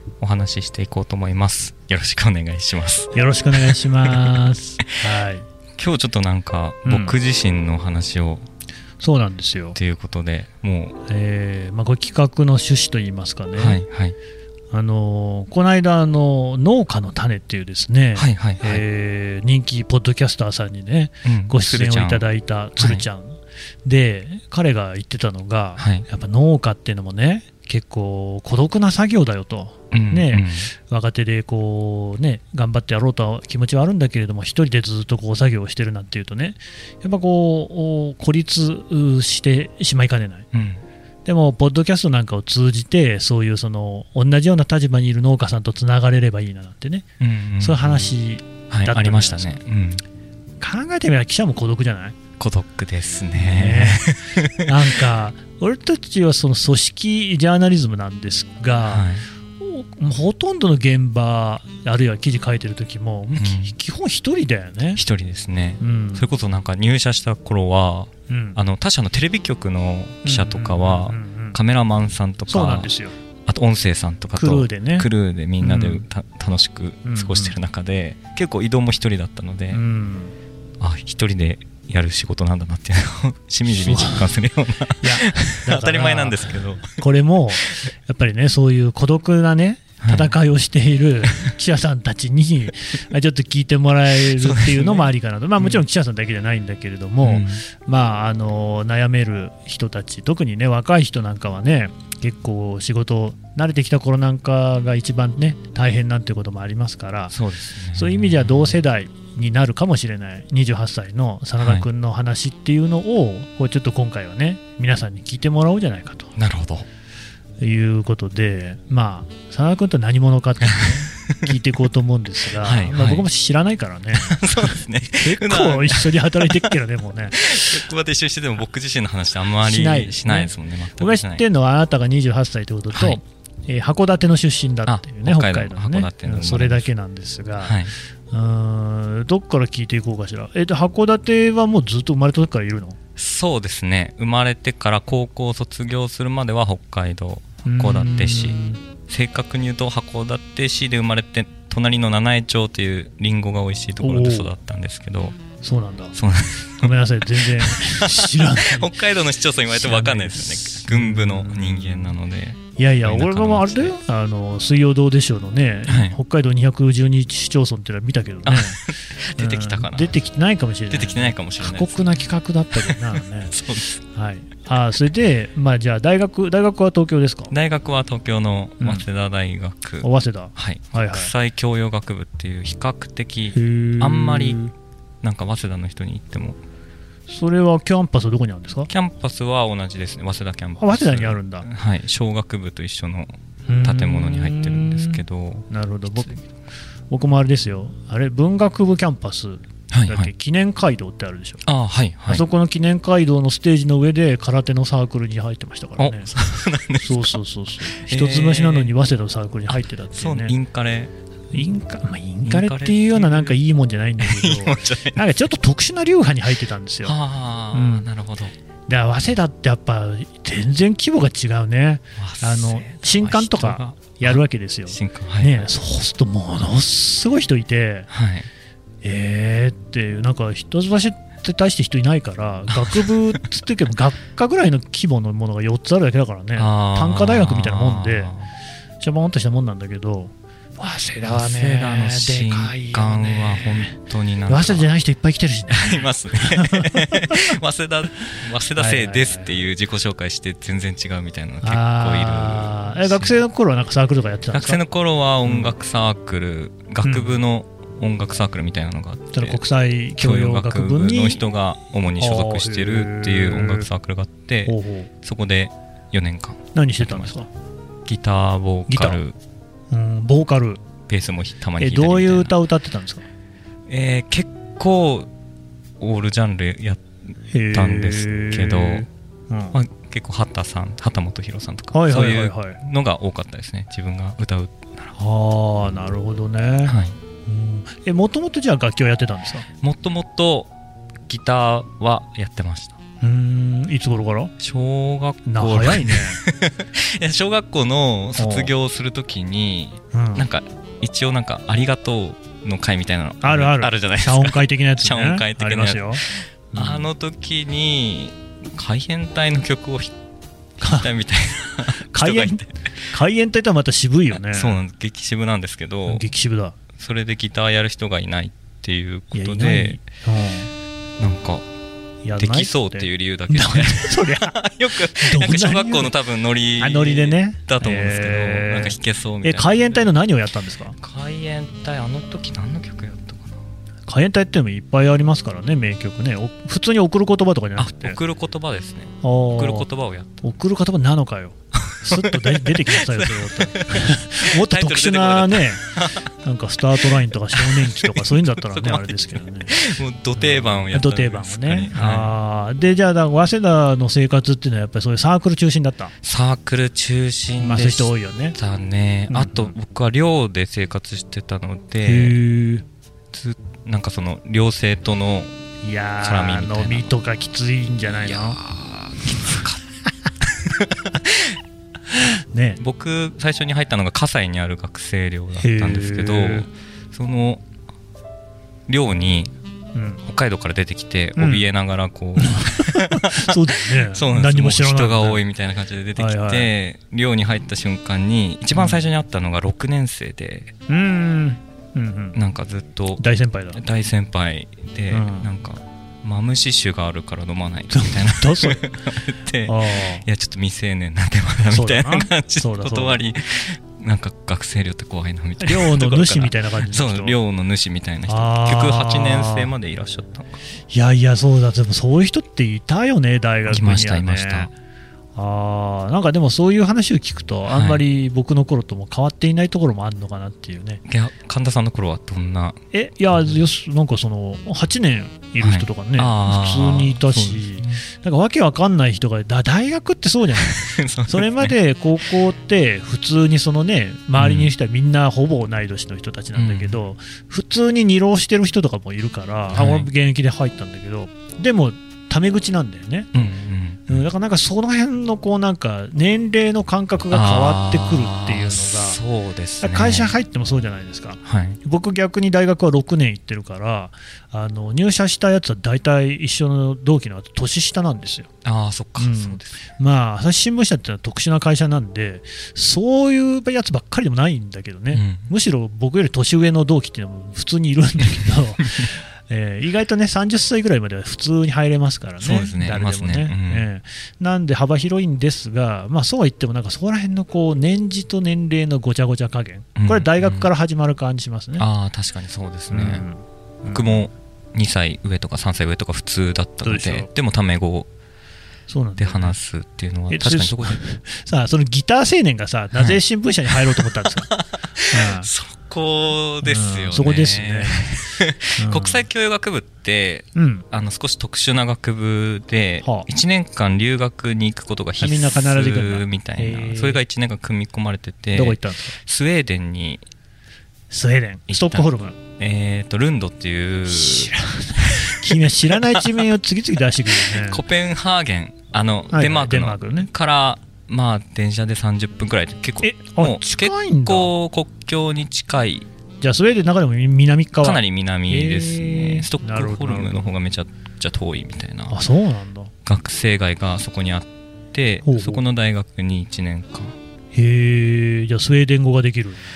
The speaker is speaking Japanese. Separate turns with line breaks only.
お話ししていこうと思いますよろしくお願いします
よろしくお願い します。はい。
今日ちょっとなんか
うん
僕自身の話を
そうなんですよ。
ということで、も
えーまあ、ご企画の趣旨といいますか
う、
ね。
はいはい
あのーこの間、あの農家の種っていうですね。
はいはいはい、
えー人気ポッドキャスターさんにね、
うん
ご出演をいた
い
だいたつるちゃん。で、彼が言ってたのが、
はい
やっぱ農家っていうのもね、結構孤独な作業だよと。
て、うん
ね若手でこうね頑張ってやろうとは気持ちはあるんだけれども一人でずっとこう作業をしてるなんていうとねやっぱこうお孤立うしてしまいかねない
うんうん
でもポッドキャストなんかを通じてそういうその同じような立場にいる農家さんとつながれればいいななんてね、
うんうん
そういう話
はい
だったんじゃないですか
ありましたね、うん、
考えてみれば記者も孤独じゃない、
孤独ですね
なんか俺たちはその組織ジャーナリズムなんですが、
はい
もうほとんどの現場あるいは記事書いてる時も、き基本一人だよね。
一人ですね
うん
それこそなんか入社した頃は
うん
あの他社のテレビ局の記者とかは
うんうんうんうん
カメラマンさんと
そうなん
か
ですよ
あと音声さんとか
クルー
と
でね
クルーでみんなで
うん
た楽しく過ごしてる中で結構移動も一人だったので
うん
あ一人でやる仕事なんだなっていうのを しみじみ実感するよ うない 当
や
たり前なんですすけど
これもやっぱりねそういう孤独なね戦いをして いる記者さんたちにあちょっと聞いてもらえるっていうのもありかなと、まあ、もちろん記者さんだけじゃないんだけれど
う
も、
ん
まあ、あの悩める人たち特にね若い人なんかはね結構仕事慣れてきた頃なんかが一番ね大変なんていうこともありますから
そうですね
そういう意味では同世代になるかもしれない28歳の真田君の話っていうのを、こうちょっと今回はね皆さんに聞いてもらおうじゃないかと
なるほ ど
いうことでまあ真田君と何者かっていう のをね聞いていこうと思うんですが
はい
ま
は
あ、
い
僕も知らないからね
そうですね
結
普段
構一緒に働いてるけどねも うね
職場で一緒にしてても僕自身の話ってあんまり
しない
しないですもんね全
僕が
くし
知
ない
ってるのはあなたが28歳ということと、
はい
えー函館の出身だっていうね
あ
北
北海
海道
道
のね
函館の
うんそれだけなんですが、
はいう
ーんどっから聞いていこうかしら、えー、と函館はもうずっと生まれた時からいるの
そうですね生まれてから高校を卒業するまでは北海道函館市
うーん
正確に言うと函館市で生まれて隣の七重町というリンゴが美味しいところで育ったんですけど
そうなんだ
そうなん
ごめんなさい全然知 らない
北海道の市町村言われて分かんないですよね
知らな
軍
いです
部の人間なので
いやいや
田舎の
俺もあれだよあの水曜どうでしょうのね、
はい
北海道212市町村っていうのは見たけどね
あ出てきたかな
うん出てきてないかもしれない
出てきてないかもしれ
過
ないです
酷な企画だったけどな、あれ ね
そうです
はい、あーそれで、まあ、じゃあ大学大学は東京ですか
大学は東京の早稲田大学、
お早稲田
はい、
はいは
国際教養学部っていう比較的
い
あんまりなんか早稲田の人に言っても
それはキャンパスはどこにあるんですかあ
キャンパスは同じですね早稲田キャンパス
早稲田にあるんだ
はい小学部と一緒の建物に入ってるんですけど
うーんなるほど僕僕もあれですよあれ文学部キャンパスだっけ、
はいはい
記念街道ってあるでしょ、
ああはいは
あ
い
そこの記念街道のステージの上で空手のサークルに入ってましたからね
お
そうそうそうそう一つ星なのに早稲田のサークルに入ってたってい
そうう
ね
ね、インカレ
インカ、まあ、インカレっていうようななんかいいもんじゃないんだけど
じゃない
なんかちょっと特殊な流派に入ってたんですよ
はあ、
うん
なるほど。
で早稲田ってやっぱ全然規模が違うねあの新刊とかやるわけですよ、
新刊はい、
ね、そうするとものすごい人いて
はい、
えーっていうなんか人差しって大して人いないから学部っつってけど学科ぐらいの規模のものが4つあるだけだからね
あー
単科大学みたいなもんでしゃぼんとしたもんなんだけど早稲田は
早稲田
ね
の新
でかい
刊
よね
は本当になん
早
か
稲田じゃない人いっぱい来てるしね
いますね早稲田早稲田生ですっていう自己紹介して全然違うみたいなの 結
あ
構い
ーえ
る
学生の頃はなんかサークルとかやってたんで
学
すか
生の頃は音楽サークル、学部の音楽サークルみたいなのがあって
その国際教養学部に
の人が主に所属してるっていう音楽サークルがあって
ほうほう
そこで4年間
何してたんですか
ギターボーカル
うんボーカル
ベースもひたまに
え
弾いたり
どういう
みたな
歌を歌ってたんですか
えー結構オールジャンルやったんですけど、
へー
まあ、結構畑さん畑本博さんとか、
はいは
そ
いは
うい
いうはい
のが多かったですね自分が歌う、
ああなるほどね、
はい、
うんえもともとじゃあ楽器をやってたんですか
もっともっとギターはやってました
ううーんいつ頃から
小学校
な早いね、
いや 小学校の卒業するときに
うん、
なんか一応なんか「ありがとう」の会みたいなの
あるある
あるじゃないです
謝
か
恩会的なやつ、ね、
謝恩会的なやつ
ありますよ、うん
あの時に海援隊の曲を弾いたみ たいな人
開
がい
演
て
開演って言ったらまた渋いよね
そうなんです激渋なんですけど
激渋だ
それでギターやる人がいないっていうこ
いや
と
いない
で、なんか
うん、や
できそうっていうう理由だけで
そ りゃ
よ
ど
くな
んなん
か小学校の多分ノリ
あノリでね
だと思うんですけど
えー
なんか弾けそうみたい
え
な
海援隊の何をやったんですか
海援隊あの時何の曲やったか
海援隊っていうのもいっぱいありますからね名曲ねお普通に送る言葉とかじゃ
な
な
あ
くて
送る言葉ですね
あー
送る言葉をやっ
送る言葉な のかよすっと出出てきなさいよそれだったらもっと特殊なねなんかスタートラインとか少年期とかそういうんだったら
そ
ね
こま
あ
で
れですけどね
たもう土定番をやった
ド定番をね、
は
あーでじゃあだから早稲田の生活っていうのはやっぱりそういうサークル中心だった、
いサークル中心
まあ、そうい
で
う人
し
多いよね
たね
うんうん
あと僕は寮で生活してたの
へ
で
ー
つなんかその寮生との
いや
絡みみたいな
ー飲みとかきついんじゃない
いや
の
ーきつかった
ね
僕最初に入ったのが葛西にある学生寮だったんですけど
へー
その寮に
うん、
北海道から出てきて
うん
怯えながらこう、
そうだよね
そうなんです
何にも知らない
人が多い
い
みたいな感じで出てきて、
はいは
寮に入った瞬間に一番最初に会ったのが6年生で
うーん、うんうん、
なんかずっと
大先 輩だ
大先輩で、
うん
なんかマムシ臭があるから飲まないみたい な
どうぞ
で
あ
いやちょっと未成年なんでまだみたいな感じで
そうだなそうだそうだ
断りなんか学生寮って怖いなみた
あ
いな
寮の主み
たい
たいな感
な
じの
そ
人
う寮の主みたいな人
あー
結局8年生までいらっしゃったのか
いやいやそうだでもそういう人っていたよね大学に
い
はね
ましたいました
あーなんかでもそういう話を聞くと、
はい
あんまり僕の頃とも変わっていないところもあるのかなっていうね
いや神田さんの頃はどんな
えいやよしなんかその8年いる人とかね、
あー
普通にいた
そうです
し、
ね
なんかわけわかんない人がだ大学ってそう じゃない それまで高校って普通にそのね周りにいる人はみんなほぼ同い年の人たちなんだけど、普通に二浪してる人とかもいるから、
は
あ
い
俺も現役で入ったんだけどでもタメ口なんだよね
うんうん
うん、だからなんかその辺のこうなんか年齢の感覚が変わってくるっていう
あー
の
そうです
が、
ね
会社入ってもそうじゃないですか
はい
僕逆に大学は6年行ってるからあの入社したやつは大体一緒の同期の年下なんですよ
ああそっか、
うん
そうです
まあ朝日新聞社っていうのは特殊な会社なんでそういうやつばっかりでもないんだけどね、
ね、
むしろ僕より年上の同期っていうのも普通にいるんだけど、 えー意外とね30歳ぐらいまでは普通に入れますからね
そうですね
誰でもね
いますねうん
ええなんで幅広いんですが、まあ、そうは言ってもなんかそこら辺のこう年次と年齢のごちゃごちゃ加減
うん
これ大学から始まる感じしますね。
ああ確かにそうです
うん
ね、
うん
僕も2歳上とか3歳上とか普通だったので
そうでし
で
ょ
もタメ語
そうなんだ
で
よね
話すっていうのは
え
確かにそこで
さあそのギター青年がさなぜ新聞社に入ろうと思ったんで すか、うん
そこですよ
う
ね
んそこですねうん
国際教養学部って
うん
あの少し特殊な学部で
はあ
1年間留学に行くことが必
あみんな必ず行くんだ
須みたいな
へえ
それが1年間組み込まれてて
どこ行ったんですか
スウェーデンに、
スウェーデン
た
ストックホルム
えー、とルンドっていう
知らない君は知らない地名を次々出してくるよね
コペンハーゲンあの、
はい
デンマーク
デン
の
マークね
からまあ電車で30分くらいで結構
えあ
もう結
近いんだ
構国境に近い
じゃあスウェーデンの中でも南側
かなり南ですね、
へー
ストックホルムの方がめちゃくちゃ遠いみたいな
あそうなんだ
学生街がそこにあって
ほうほう
そこの大学に1年間
へえじゃあスウェーデン語がで きる、